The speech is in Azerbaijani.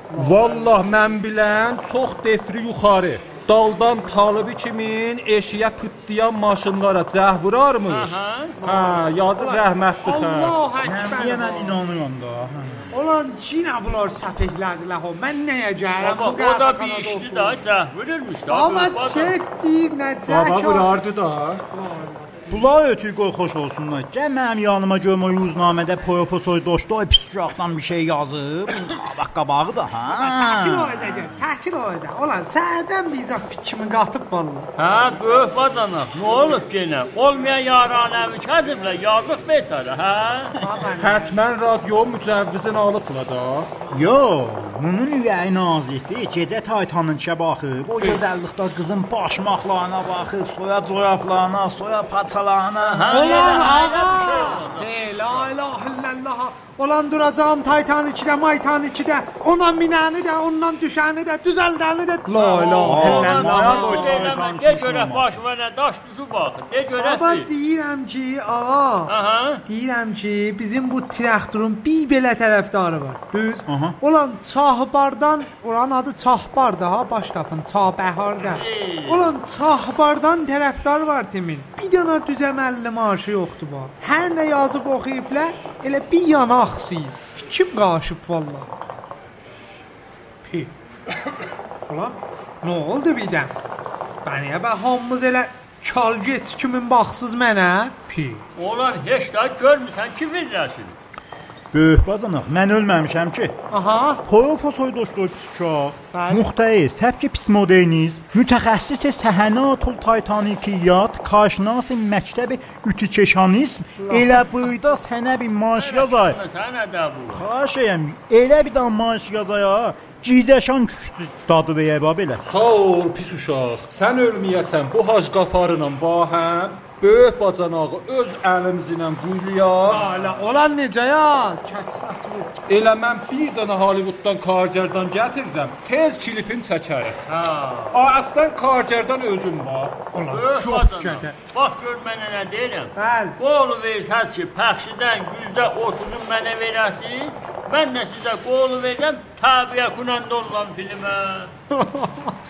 Vallah mən bilən çox defri yuxarı. Daldan talıbi kimin eşiyə pıtlayan maşınlara cəh vurarmış. Aha. Hə, yazı rəhmətdir xə. Allah Nəyə mən əkbər. inanıram da. hə. Olan yenə bunlar səfəhlədilər o. Mən nəyə gəlirəm? Baba o da bir işdi da cəh vururmuş da. Amma Dur, baba. çək deyir nə cək. Baba vurardı da. Bunlar ötü qoy xoş olsunlar. Gəl mənim yanıma görüm o yuznamədə professor Dostoy pis uşaqdan bir şey yazıb. Bax qabağı da ha. Təkil oyacaq, təkil oyacaq. Olan səhərdən bizə fikrimi qatıb vallah. Hə, böyük badanaq. Nə olub yenə? Olmayan yaranəmi kəziblə yazıq beçara, hə? Hətmən radio mücəvvizini alıblar da. Yo, bunun ürəyi nazikdir. Gecə Taytanın işə baxıb, o gözəllikdə qızın başmaqlarına baxıb, soya corablarına, soya paçalarına. Hə? Olan hə, ağa. hə, Hey, La ilahe illallah. Olan duracağam Taytan 2-də, Maytan 2-də. Ona minəni də, ondan düşəni də, düzəldəni də. La ilahe Aman, Ağa, bu qoy, qoy, deyilmə. De danışmışam görək amma. başıma nə daş düşüb axı. De görək. Baba bir. deyirəm ki, ağa. Aha. Deyirəm ki, bizim bu traktorun bir belə tərəfdarı var. Düz? Aha. Olan Çahbardan, oranın adı Çahbarda ha, baş tapın, Çahbəharda. Olan Çahbardan tərəfdarı var timin. Bir dənə düz əməlli maaşı yoxdur bu. Hər nə yazıb oxuyublar, elə bir yana axsıyıb. Fikrim qaşıb vallah. Pi. Olan nə oldu bir də? Bəniyə bə hamımız elə çalgeç kimi baxsız mənə? Pi. Onlar heç də görmüsən ki, virləşir. Böyük bacanaq, mən ölməmişəm ki. Aha. Professor Dostoy pis uşaq. Bəli. Muxtəyi, səbki pis moderniz, mütəxəssis səhnətul Taytanikiyat, karşınas məktəbi ütükeşanizm, elə buyda sənə bir maaş yazay. Sən ədəb ol. Xahiş edirəm, elə bir dənə maaş yazaya. Gidəşan küçüsü dadı veyə bax belə. Sağ ol pis uşaq. Sən ölməyəsən bu hac qafarla bahəm. böyük bacanağı öz əlimizlə quyuluyaq. Ala, olan necə ya? Kəssas bu. Elə mən bir dənə Hollywooddan kargerdan gətirirəm, tez klipin çəkərik. Ha. A, əslən kargerdan özüm var. Olan Böyük çox bacana. kötə. Bax gör mənə nə deyirəm. Bəli. Qolu versəz ki, pəxşidən yüzdə 30-un mənə verəsiz, mən də sizə qolu verirəm, təbiə kunəndə olan filmə.